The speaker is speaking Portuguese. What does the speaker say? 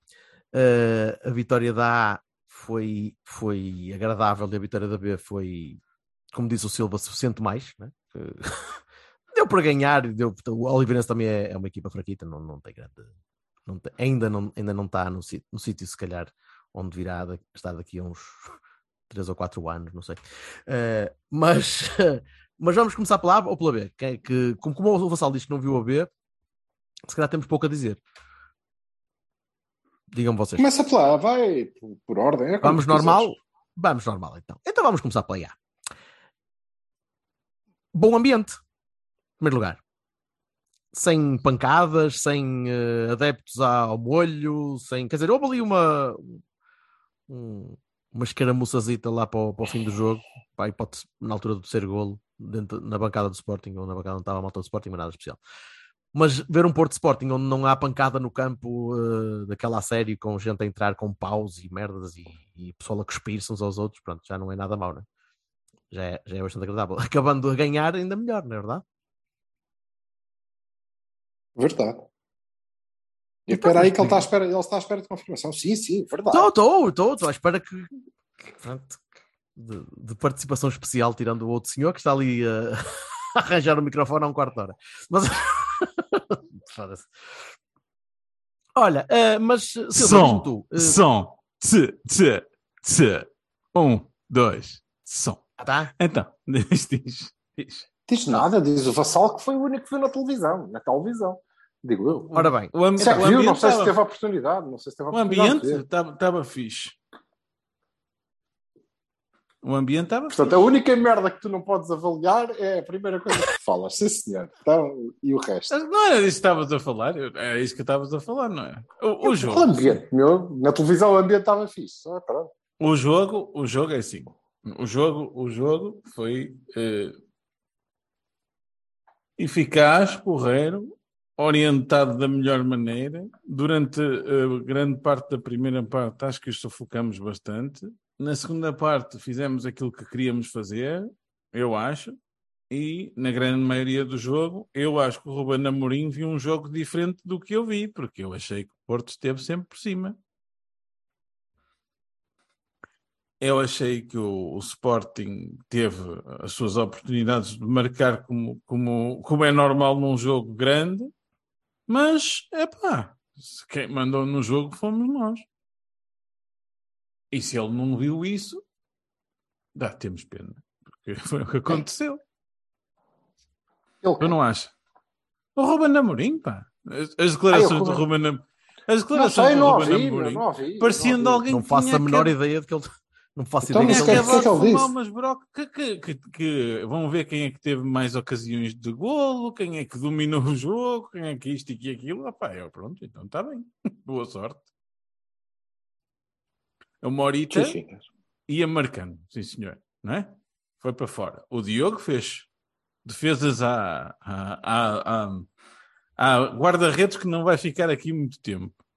Eh, a vitória da A foi, foi agradável e a vitória da B foi, como disse o Silva, suficiente mais. Né? Que- deu para ganhar. e Deu, o Oliveirense também é, é uma equipa fraquita, não, não tem grande. Não ainda, não, ainda não está no, no sítio, se calhar, onde virá da- estar daqui a uns 3 ou 4 anos, não sei. Eh, mas. Mas vamos começar pela A ou pela B? Que, que, como, como o Vassal diz que não viu a B, se calhar temos pouco a dizer. Digam vocês. Começa pela A, vai por, por ordem. é vamos normal? quiseres. Vamos normal então. Então vamos começar pela A. Bom ambiente. Em primeiro lugar. Sem pancadas, sem eh, adeptos ao molho, sem. Quer dizer, houve ali uma. um- uma escaramuçazita lá para o, para o fim do jogo, pá, hipótese, na altura do terceiro golo, dentro, na bancada do Sporting, ou na bancada onde estava a malta do Sporting, mas nada especial. Mas ver um Porto Sporting onde não há pancada no campo eh, daquela série com gente a entrar com paus e merdas e, e pessoal a cuspir-se uns aos outros, pronto, já não é nada mau, né? Já é, já é bastante agradável. Acabando a ganhar, ainda melhor, não é verdade? Verdade. E Então, espera aí que ele está à espera, ele está à espera de confirmação. Sim, sim, verdade. Estou, estou, estou, estou à espera que. pronto, de, de participação especial, tirando o outro senhor que está ali a, a arranjar o microfone há um quarto de hora. Mas. Foda-se. Olha, eh, mas. Som, tu. eh, som, tse, tse, tse. Um, dois, som. ah, tá? Então, diz, diz, diz. Nada, diz o Vassal que foi o único que viu na televisão. Na televisão. Digo eu. Ora bem, O, ambi Se é o ambiente não sei se estava- teve a oportunidade. Não sei se teve a o oportunidade. de ambiente estava estava fixe. O ambiente estava Portanto, a única merda que tu não podes avaliar é a primeira coisa que falas. Sim, senhor. Então, e o resto? Não era disso que estavas a falar, é isso que estavas a falar, não é? O, o O jogo, ambiente, meu. Na televisão o ambiente estava fixe. Ah, o jogo, o jogo é assim. O jogo, o jogo foi eh, eficaz, porreiro, orientado da melhor maneira. Durante eh, grande parte da primeira parte, acho que o sufocamos bastante. Na segunda parte, fizemos aquilo que queríamos fazer, eu acho. E na grande maioria do jogo, eu acho que o Ruben Amorim viu um jogo diferente do que eu vi, porque eu achei que o Porto esteve sempre por cima. Eu achei que o, o Sporting teve as suas oportunidades de marcar como, como, como é normal num jogo grande Mas, é pá, quem mandou no jogo fomos nós. E se ele não viu isso, dá, temos pena. Porque foi o que aconteceu. Eu não acho. O Ruben Amorim, pá. As, as declarações Ah, eu- do Ruben Amorim. As não declarações sei, do não Ruben ouvi, meu, Amorim não ouvi. pareciam de não ouvi. alguém Não que faço tinha a menor acab- ideia de que ele. Não faço Então, ideia mas que é que- que o que é que fumar umas que, que, que, que vão ver quem é que teve mais ocasiões de golo, quem é que dominou o jogo, quem é que isto e que aquilo. Pá, eu, pronto, então está bem. Boa sorte. O Morita ia marcando, sim senhor, não é? Foi para fora. O Diogo fez defesas à, à, à, à, à guarda-redes que não vai ficar aqui muito tempo.